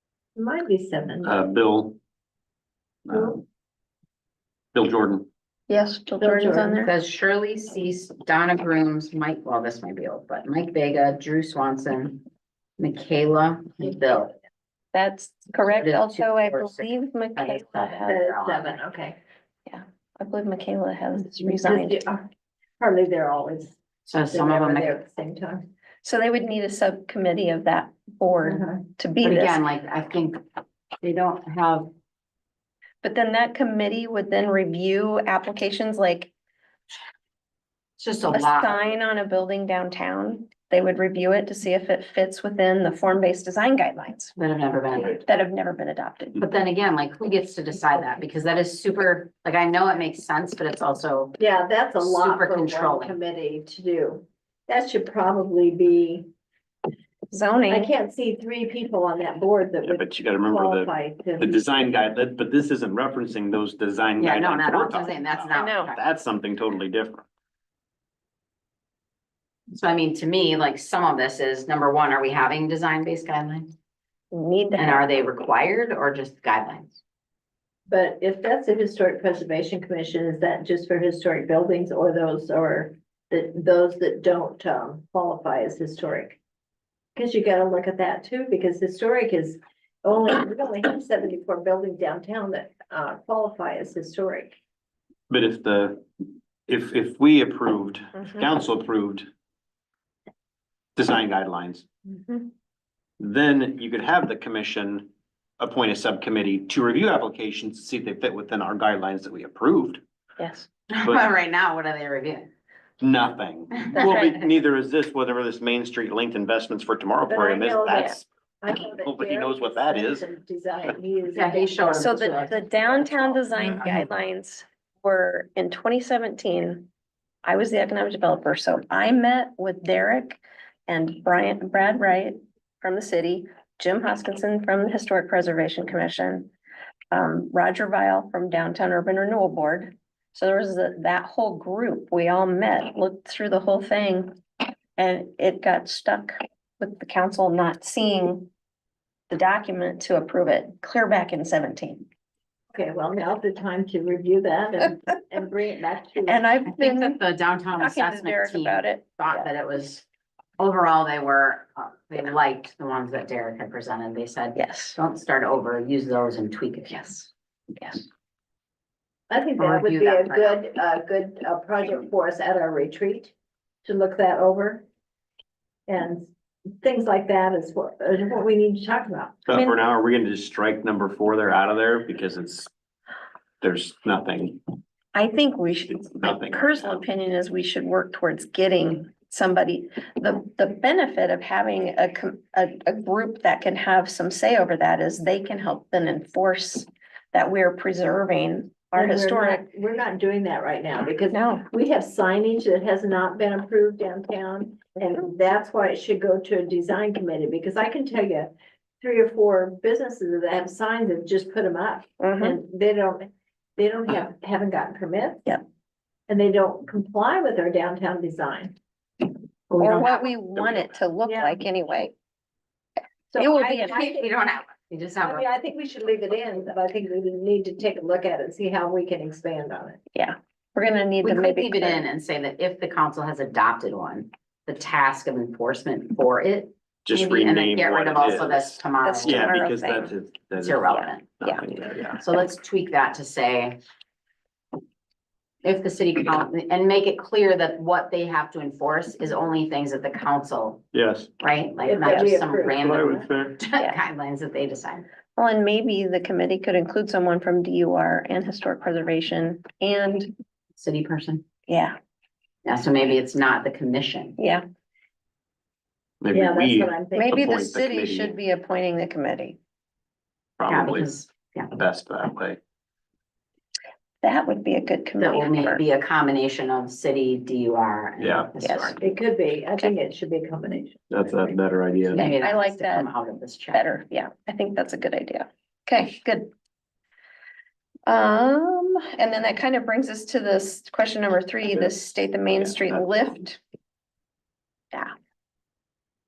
It Might be seven. Uh, uh, Bill. um, Bill Jordan, Yes, Jill Bill Jordan's on Jordan. there. Says Shirley Cease, Donna Grooms, Mike, well, this might be old, but Mike Vega, Drew Swanson, Michaela, and Bill. That's correct. It is Also, I two, four, six. believe Michaela it's not has, that. Uh, Seven, okay. I believe Michaela has resigned. Hardly they're always. So some of they're them, there At the same time. So they would need a subcommittee of that board Uh-huh. to but be this. again, like, I think they don't have, But then that committee would then review applications like it's just a a lot. sign on a building downtown. They would review it to see if it fits within the form-based design guidelines That have never been, that have never been adopted. but then again, like, who gets to decide that? Because that is super, like, I know it makes sense, but it's also, Yeah, that's a lot Super for one controlling. committee to do. That should probably be, I Zoning, can't see three people on that board that yeah, would but you gotta remember qualify to. the, the design guide, that- but this isn't referencing those design yeah, no, guidelines not, we're I'm talking saying that's about. not. I know. That's something totally different. So I mean, to me, like, some of this is, number one, are we having design-based guidelines? need to And have, are they required or just guidelines? But if that's the Historic Preservation Commission, is that just for historic buildings or those or the, those that don't um qualify as historic? Cause you gotta look at that too, because historic is only, we only have seventy-four buildings downtown that uh qualify as historic. But if the, if, if we approved, Mm-hmm. Mhm. council approved design guidelines, Mhm. then you could have the commission appoint a subcommittee to review applications to see if they fit within our guidelines that we approved. yes. But right now, what are they reviewing? Nothing. That's Well, right. but neither is this, whatever this Main Street linked investments for tomorrow But I program is, know that- that's, I know that Nobody Derek knows what that is. some Design, he is. Yeah, he showed us. So the, the downtown design Mhm. guidelines were in twenty seventeen. I was the economic developer, so I met with Derek and Brian, Brad Wright from the city, Jim Hoskinson from the Historic Preservation Commission, um, Roger Vile from Downtown Urban Renewal Board. So there was that, that whole group, we all met, looked through the whole thing, and it got stuck with the council not seeing the document to approve it, clear back in seventeen. Okay, well, now's the time to review that and, and bring it back to. And I I've think been that the downtown talking to assessment Derek team about it. thought that it was, overall, they were, uh, they liked the ones that Derek had presented. They said, Yes, don't start over, use those and tweak it. yes, yes. I think Or that would review be a that plan. good, a good uh, project for us at our retreat, to look that over. And things like that is what, is what we need to talk about. but for now, are we gonna just strike number four there out of there because it's, there's nothing. I think we should, It's my nothing right personal now. opinion is we should work towards getting somebody, the, the benefit of having a, com- a, a group that can have some say over that is they can help then enforce that we're preserving our And we're not- historic. We're not doing that right now, because No, we have signage that has not been approved downtown, and that's why it should go to a design committee, because I can tell you three or four businesses that have signs that just put them up, mhm. And they don't, they don't have, haven't gotten permits. Yep. And they don't comply with our downtown design. we or don't what we want it to look Yeah. like anyway. So It will I- be an- I think- We don't have, we just have, I mean, I think we should leave it in, but I think we need to take a look at it, and see how we can expand on it. We're gonna need we to could maybe. leave it in and say that if the council has adopted one, the task of enforcement for it. Just maybe, and then rename Get what rid it of also is. this tomorrow. That's Yeah, tomorrow because thing. that's, it- that's. It's irrelevant. Yeah. nothing there, yeah. So let's tweak that to say. If the city council, and make it clear that what they have to enforce is only things that the council, Yes. right? If Like not we just some approve. That's what I random would say. Yeah. guidelines that they decide. Well, and maybe the committee could include someone from DUR and historic preservation and, City person. yeah, Yeah, so maybe it's not the commission. yeah. Maybe Yeah, that's we what I'm thinking. Maybe the Appoint the city committee. should be appointing the committee. Yeah, probably because best that way. That would be a good that committee. will member. maybe be a combination of city, DUR. and Yeah. historic. Yes. It could be, I think it should be a combination. That's a better idea. Maybe it I like has to come that Out of this chat. Better, yeah, I think that's a good idea. Okay, good. Um, and then that kind of brings us to this question number three, the state the Main Yeah, Street that's- lift. Yeah.